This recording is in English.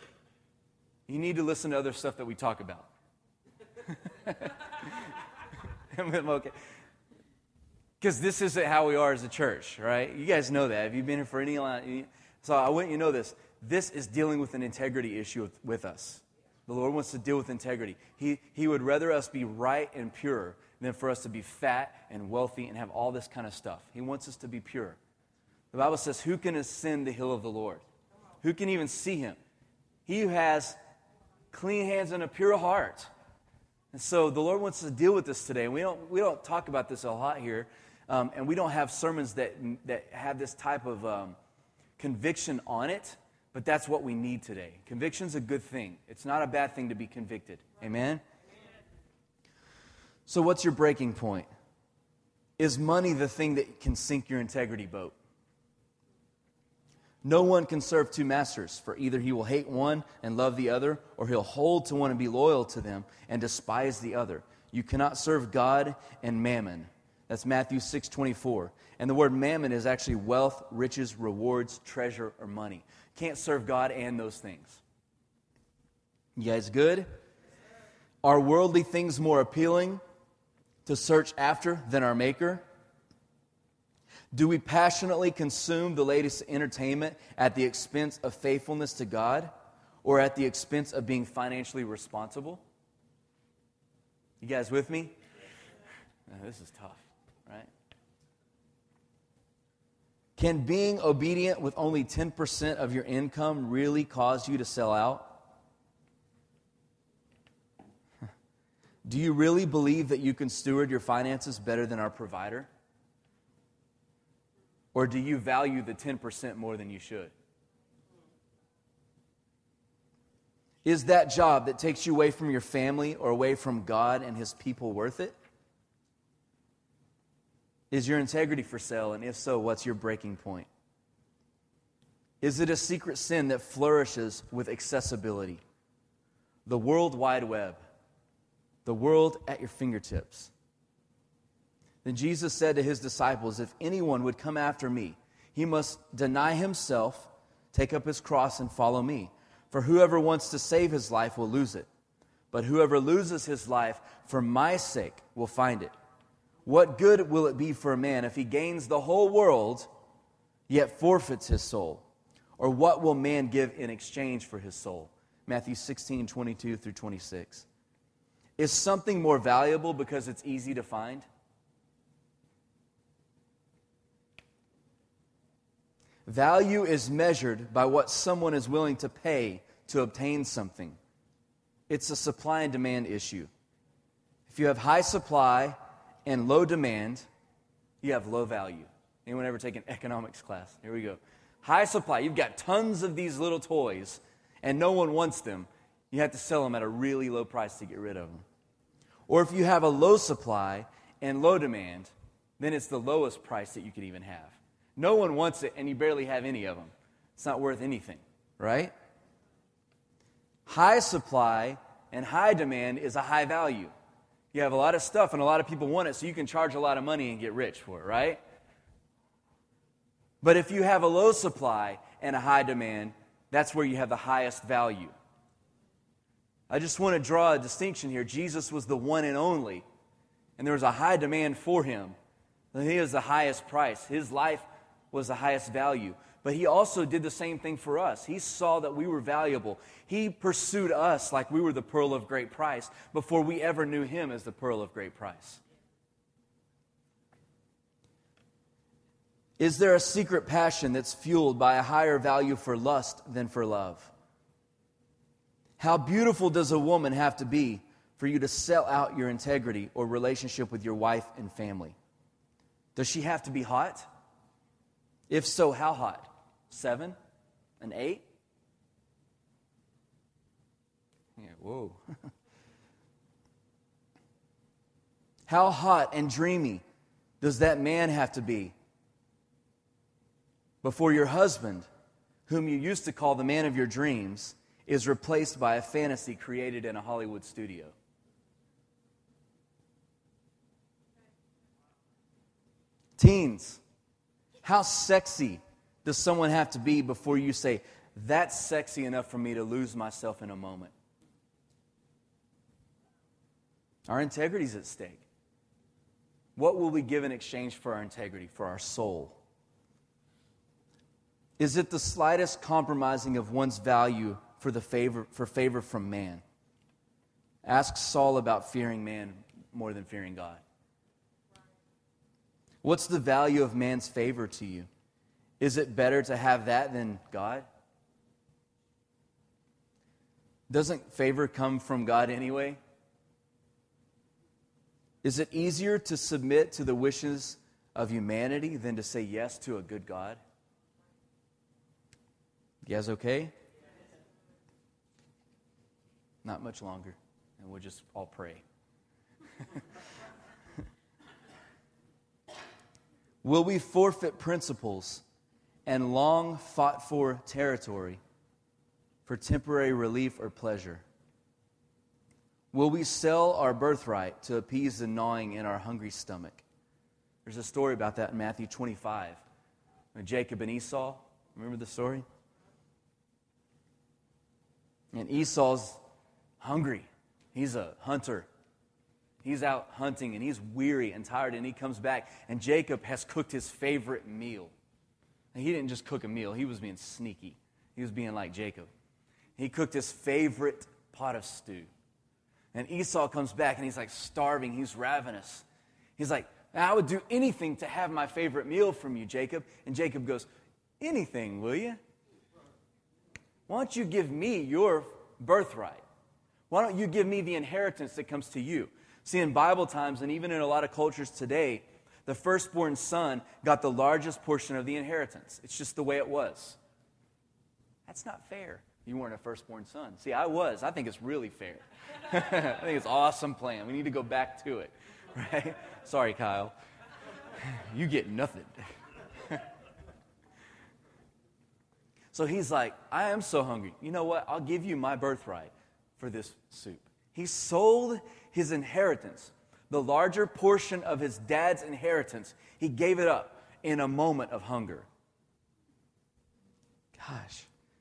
you need to listen to other stuff that we talk about. okay. Because this isn't how we are as a church, right? You guys know that. Have you been here for any long So I want you to know this. This is dealing with an integrity issue with, with us. The Lord wants to deal with integrity. He, he would rather us be right and pure than for us to be fat and wealthy and have all this kind of stuff. He wants us to be pure. The Bible says, Who can ascend the hill of the Lord? Who can even see him? He who has clean hands and a pure heart. And so the Lord wants to deal with this today. We don't, we don't talk about this a lot here, um, and we don't have sermons that, that have this type of um, conviction on it, but that's what we need today. Conviction's a good thing. It's not a bad thing to be convicted. Amen? So, what's your breaking point? Is money the thing that can sink your integrity boat? No one can serve two masters, for either he will hate one and love the other, or he'll hold to one and be loyal to them and despise the other. You cannot serve God and mammon. That's Matthew 6 24. And the word mammon is actually wealth, riches, rewards, treasure, or money. Can't serve God and those things. You guys good? Are worldly things more appealing to search after than our Maker? Do we passionately consume the latest entertainment at the expense of faithfulness to God or at the expense of being financially responsible? You guys with me? this is tough, right? Can being obedient with only 10% of your income really cause you to sell out? Do you really believe that you can steward your finances better than our provider? Or do you value the 10% more than you should? Is that job that takes you away from your family or away from God and His people worth it? Is your integrity for sale? And if so, what's your breaking point? Is it a secret sin that flourishes with accessibility? The World Wide Web, the world at your fingertips. Then Jesus said to his disciples, If anyone would come after me, he must deny himself, take up his cross, and follow me. For whoever wants to save his life will lose it. But whoever loses his life for my sake will find it. What good will it be for a man if he gains the whole world, yet forfeits his soul? Or what will man give in exchange for his soul? Matthew 16, 22 through 26. Is something more valuable because it's easy to find? Value is measured by what someone is willing to pay to obtain something. It's a supply and demand issue. If you have high supply and low demand, you have low value. Anyone ever take an economics class? Here we go. High supply, you've got tons of these little toys and no one wants them. You have to sell them at a really low price to get rid of them. Or if you have a low supply and low demand, then it's the lowest price that you could even have. No one wants it, and you barely have any of them. It's not worth anything, right? High supply and high demand is a high value. You have a lot of stuff, and a lot of people want it, so you can charge a lot of money and get rich for it, right? But if you have a low supply and a high demand, that's where you have the highest value. I just want to draw a distinction here. Jesus was the one and only, and there was a high demand for him. And He was the highest price. His life was the highest value. But he also did the same thing for us. He saw that we were valuable. He pursued us like we were the pearl of great price before we ever knew him as the pearl of great price. Is there a secret passion that's fueled by a higher value for lust than for love? How beautiful does a woman have to be for you to sell out your integrity or relationship with your wife and family? Does she have to be hot? If so, how hot? Seven? An eight? Yeah, whoa. how hot and dreamy does that man have to be before your husband, whom you used to call the man of your dreams, is replaced by a fantasy created in a Hollywood studio. Teens, how sexy does someone have to be before you say, That's sexy enough for me to lose myself in a moment? Our integrity is at stake. What will we give in exchange for our integrity, for our soul? Is it the slightest compromising of one's value for, the favor, for favor from man? Ask Saul about fearing man more than fearing God. What's the value of man's favor to you? Is it better to have that than God? Doesn't favor come from God anyway? Is it easier to submit to the wishes of humanity than to say yes to a good God? You guys okay? Not much longer, and we'll just all pray. Will we forfeit principles and long fought for territory for temporary relief or pleasure? Will we sell our birthright to appease the gnawing in our hungry stomach? There's a story about that in Matthew 25. When Jacob and Esau, remember the story? And Esau's hungry. He's a hunter. He's out hunting and he's weary and tired, and he comes back, and Jacob has cooked his favorite meal. And he didn't just cook a meal, he was being sneaky. He was being like Jacob. He cooked his favorite pot of stew. And Esau comes back and he's like starving, he's ravenous. He's like, I would do anything to have my favorite meal from you, Jacob. And Jacob goes, Anything, will you? Why don't you give me your birthright? Why don't you give me the inheritance that comes to you? See, in Bible times and even in a lot of cultures today, the firstborn son got the largest portion of the inheritance. It's just the way it was. That's not fair. You weren't a firstborn son. See, I was. I think it's really fair. I think it's awesome plan. We need to go back to it, right? Sorry, Kyle. You get nothing. So he's like, I am so hungry. You know what? I'll give you my birthright for this soup. He sold his inheritance, the larger portion of his dad's inheritance. He gave it up in a moment of hunger. Gosh.